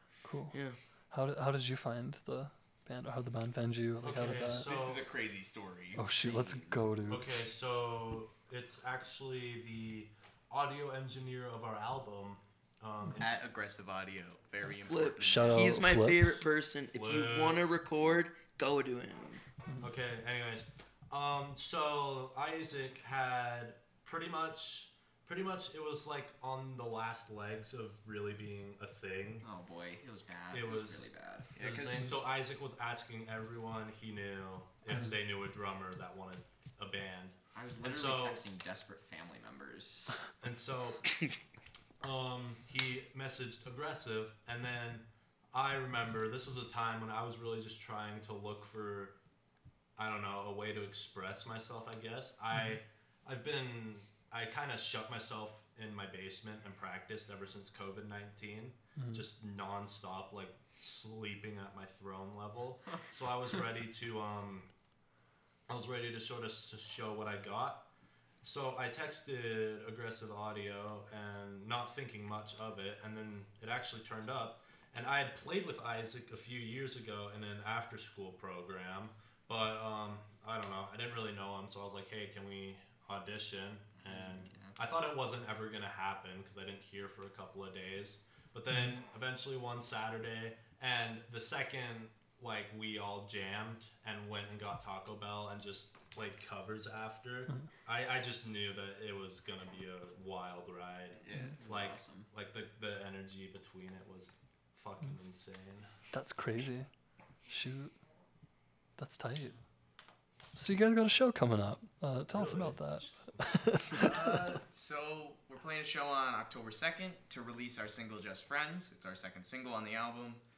Cool. Yeah. How did, how did you find the band? Or how did the band find you? Like, how did Okay, that? so- This is a crazy story. oh shoot, let's go to. Okay, so it's actually the audio engineer of our album. Um, and At Aggressive Audio, very Flip. important. Shout out. He's my Flip. favorite person. If Flip. you want to record, go to him. Okay, anyways. Um, so Isaac had pretty much pretty much it was like on the last legs of really being a thing. Oh boy, it was bad. It It, was, was- really bad. Yeah, 'cause- And so Isaac was asking everyone he knew if was- they knew a drummer that wanted a band. I was And literally so- texting desperate family members. And so um, he messaged aggressive, and then I remember this was a time when I was really just trying to look for, I don't know, a way to express myself. I guess I, I've been, I kind of shut myself in my basement and practiced ever since COVID 19 just nonstop, like sleeping at my throne level. so I was ready to, um, I was ready to sort of s- show what I got. So I texted aggressive audio and not thinking much of it, and then it actually turned up. And I had played with Isaac a few years ago in an after school program, but um, I don't know. I didn't really know him, so I was like, hey, can we audition? And I thought it wasn't ever going to happen because I didn't hear for a couple of days. But then eventually one Saturday, and the second, like, we all jammed and went and got Taco Bell and just played covers after, I, I just knew that it was going to be a wild ride. Yeah, it was Like, awesome. like the, the energy between it was fucking insane. That's crazy. Shoot. That's tight. So you guys got a show coming up. Uh, tell us Really? about that. Uh, so we're playing a show on October 2nd to release our single Just Friends. It's our second single on the album.